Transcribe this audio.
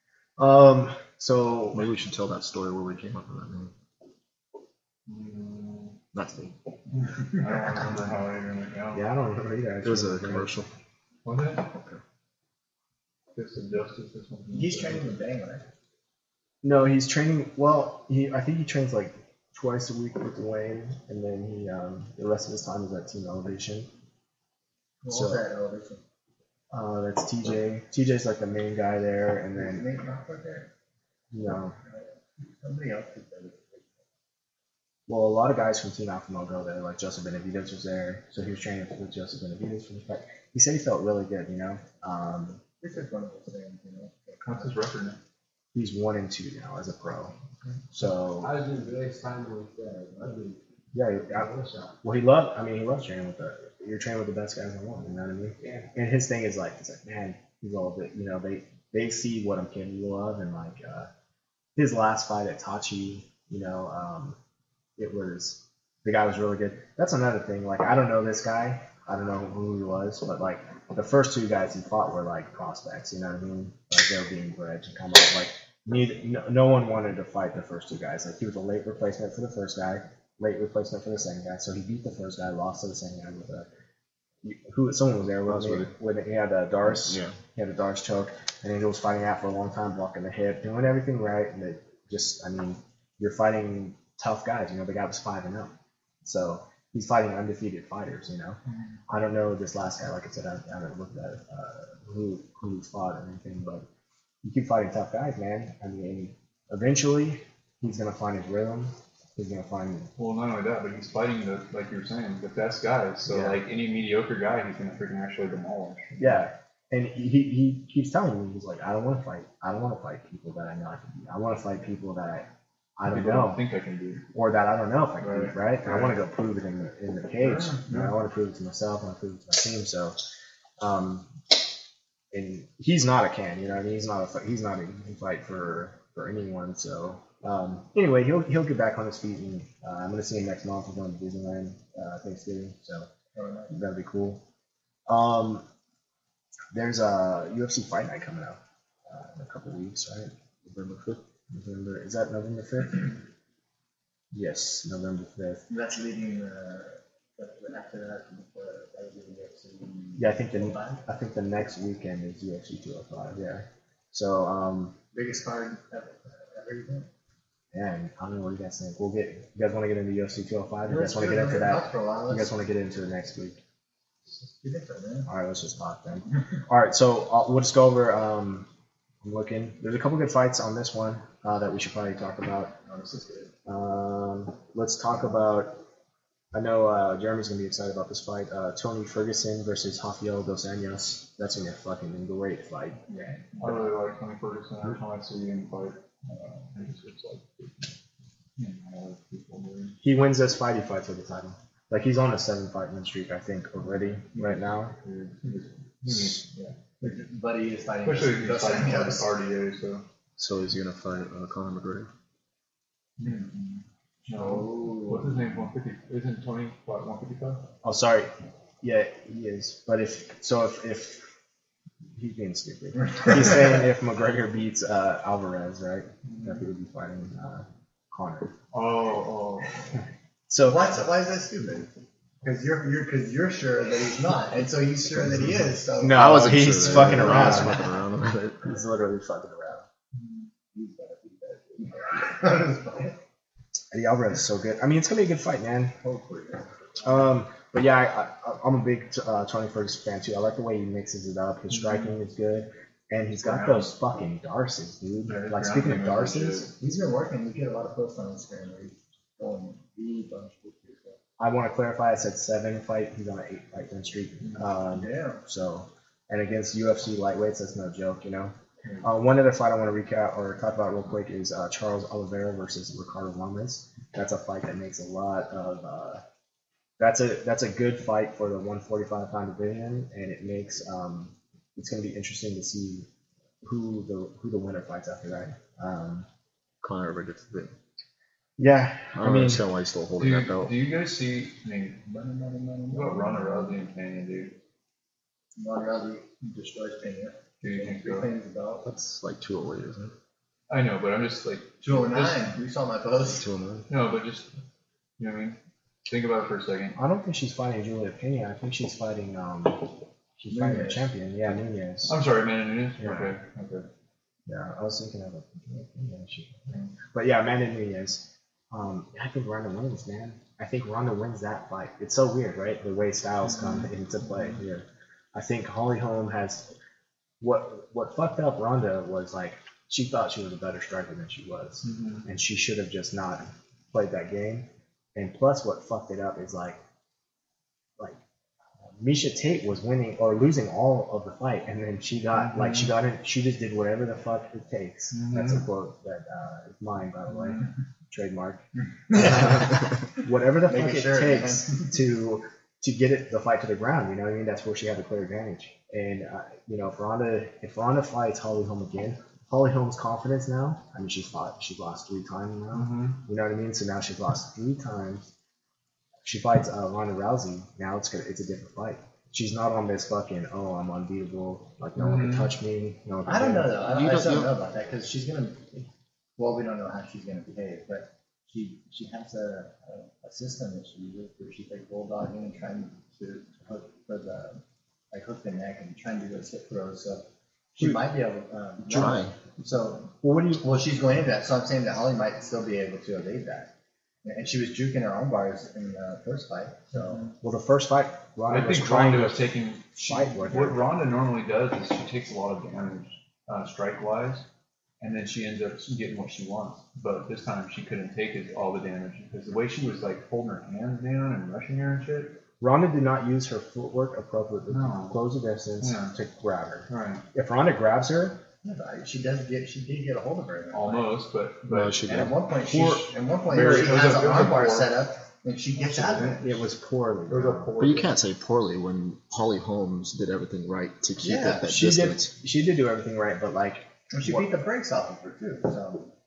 Um. So Maybe we should tell that story where we came up with that name. Mm, That's me. I don't remember how I even went down. yeah, I don't remember either. It was a commercial. Was it? Fist of justice or something. He's training with Bang, right? No, he's training. Well, he I think he trains like twice a week with Dwayne, and then he um, the rest of his time is at Team Elevation. What So- was that elevation? Uh, that's TJ. TJ's like the main guy there, and Is then Nate Rockford there? you know, Somebody else did that. well, a lot of guys from Team Optimal go there. Like Joseph Benavides was there, so he was training with Joseph Benavides for the fight. He said he felt really good. You know, um, This is one of those things, you know. What's his record now? he's one and two now as a pro. So I was doing really fine with, uh, rugby. yeah, I- One shot. Well, he loved. I mean, he loves training with the. You're training with the best guys in the world. You know what I mean? Yeah. And his thing is like, it's like, man, he's all that. You know, they they see what I'm capable of, and like uh, his last fight at Tachi You know, um, it was the guy was really good. That's another thing. Like I don't know this guy. I don't know who he was, but like the first two guys he fought were like prospects. You know what I mean? Like they were being bred to come up. Like neither, no, no one wanted to fight the first two guys. Like he was a late replacement for the first guy, late replacement for the second guy. So he beat the first guy, lost to the second guy with a who someone was there with That's me right. when he had a Doris. Yeah. He had a Doris choke, and he was fighting out for a long time, blocking the hip, doing everything right, and it just I mean you're fighting tough guys. You know the guy was five and zero, so he's fighting undefeated fighters. You know. I don't know this last guy. Like I said, I, I haven't looked at uh, who who he fought or anything, but you keep fighting tough guys, man. I mean, eventually he's gonna find his rhythm. He's gonna find Well, not only that, but he's fighting the like you were saying the best guys. So Yeah. like any mediocre guy, he's gonna freaking actually demolish. yeah. And he, he keeps telling me he's like, I don't want to fight. I don't want to fight people that I know I can beat. I want to fight people that I, I don't People know don't think I can do. or that I don't know if I can beat. Right. Right? I Right. want to go prove it in the in the cage. Yeah, You know, I yeah. want to prove it to myself. I want to prove it to my team. So, um, and he's not a can. You know, what I mean, he's not a fi- he's not a easy fight for for anyone. So, um, anyway, he'll he'll get back on his feet, and uh, I'm gonna see him next month. We're going to Disneyland uh, Thanksgiving, so that'll be cool. Um, there's a UFC fight night coming up uh, in a couple weeks, right? November fifth. November is that November fifth? yes, November fifth. That's leading uh, but- but after that, before that was leading up to- Yeah, I think the Bye. I think the next weekend is UFC 205. Yeah. So um, biggest card ever. ever event. and I don't know what do you guys think. We'll get you guys want to get into UFC 205. You guys Let's want to do get it. into Talk that. for a while. You guys Let's want to get into it next week. do that, man. All right, let's just talk then. All right, so uh, we'll just go over. Um, I'm looking. There's a couple good fights on this one uh, that we should probably talk about. No, this is good. Um, let's talk about. I know uh, Jeremy's gonna be excited about this fight. Uh, Tony Ferguson versus Rafael dos Anjos. That's gonna be a fucking great fight. Yeah. I really like Tony Ferguson. Every time I see him fight, uh, he just looks like you know, I like people moving. he wins this fight, he fights for the title. Like he's on a seven fight win streak, I think, already right now. He just- he just- yeah. Buddy is fighting. Especially if he's Dos fighting out of Anjos. RDA, so. So is he gonna fight uh, Conor McGregor? Hmm, No. What's Oh. his name? 150. Isn't Tony, what, 155? Oh, sorry. Yeah, he is. But if so, if if he's being stupid, he's saying if McGregor beats uh, Alvarez, right, that he would be fighting uh, Connor. Oh, oh. So Why, why is that stupid? Because you're you're because you're sure that he's not, and so he's sure that he is. So no, I wasn't he's sure. fucking I was around. fucking around about it. He's literally fucking around. He's better, he's better. Eddie Alvarez is so good. I mean, it's gonna be a good fight, man. Hopefully, Um, but yeah, I, I, I'm a big uh, Tony Ferguson fan too. I like the way he mixes it up. His striking Mm-hmm. is good, and he's got Yeah. those fucking darces, dude. Yeah, his like speaking of ground game is darces, he's been working. You get a lot of posts on Instagram where he's going the bunch of people. I want to clarify. I said seven fight. He's on an eight fight win streak. Um, Damn. So, and against UFC lightweights, that's no joke, you know. Uh, one other fight I want to recap or talk about real quick is uh, Charles Oliveira versus Ricardo Lamas. That's a fight that makes a lot of. Uh, that's a that's a good fight for the 145 pound division, and it makes um, it's going to be interesting to see who the who the winner fights after that. Um, Conor ever gets the thing. yeah, I I don't mean, understand why he's still oh. holding that Dude, belt. do you guys see, I mean, what about Ronda Rousey and Pena, dude? Ron Rousey destroys Pena. Do you think so? Reclaims the belt. That's like 208, isn't it? I know, but I'm just like, Two oh nine. You saw my post. 209. no, but just, you know what I mean? Think about it for a second. I don't think she's fighting Julia Pena. I think she's fighting um, she's fighting a Nunez. champion. Yeah, Nunez. I'm sorry, Amanda Nunes? Yeah. Okay, okay. Yeah, I was thinking of it. Yeah, she- But yeah, Amanda Nunez. Um, I think Ronda wins, man. I think Ronda wins that fight. It's so weird, right? The way styles come into play here. I think Holly Holm has what what fucked up Ronda was like she thought she was a better striker than she was, and she should have just not played that game. And plus, what fucked it up is like like Misha Tate was winning or losing all of the fight, and then she got like she got in. She just did whatever the fuck it takes. That's a quote that uh, is mine, by the way, trademark. whatever the Making fuck it sure, man. takes to to get it the fight to the ground. You know what I mean? That's where she had the clear advantage. And uh, you know, if Ronda if Ronda fights Holly Holm again, Holly Holm's confidence now. I mean, she's fought. She's lost three times now. Mm-hmm. You know what I mean? So now she's lost three times. She fights uh, Ronda Rousey. Now it's gonna, it's a different fight. She's not on this fucking oh I'm unbeatable. Like no one Mhm. can touch me. No one can Mm-hmm. I don't know do it." though. I, You I just don't- don't you- know about that because she's gonna. Well, we don't know how she's gonna behave, but she she has a, a, a system that she uses where she's like bulldogging and trying to hook for the like hook the neck and trying to do those hip throws. So she might be able. Um, Try. So Well, what do you? well, she's going into that. So I'm saying that Holly might still be able to evade that. And she was juking her own bars in the first fight. So Well, the first fight, I Ronda was think trying Ronda to. was taking. She, fight with what her. Ronda normally does is she takes a lot of damage, uh, strike wise, and then she ends up getting what she wants. But this time she couldn't take it, all the damage because the way she was like holding her hands down and rushing her and shit. Ronda did not use her footwork appropriately No. to close the distance Yeah. to grab her. Right. If Ronda grabs her, she does get she did get a hold of her. in that fight. Almost, but but No, she And at did. one point, she, Poor- at one point, Mary, she it was has a- an it was a armbar poor- set up, and she gets out of it. it was poorly. there was a done. poor. But you can't say poorly when Holly Holmes did everything right to keep Yeah, it that she distance. did. She did do everything right, but like And she What? beat the brakes off of her too. So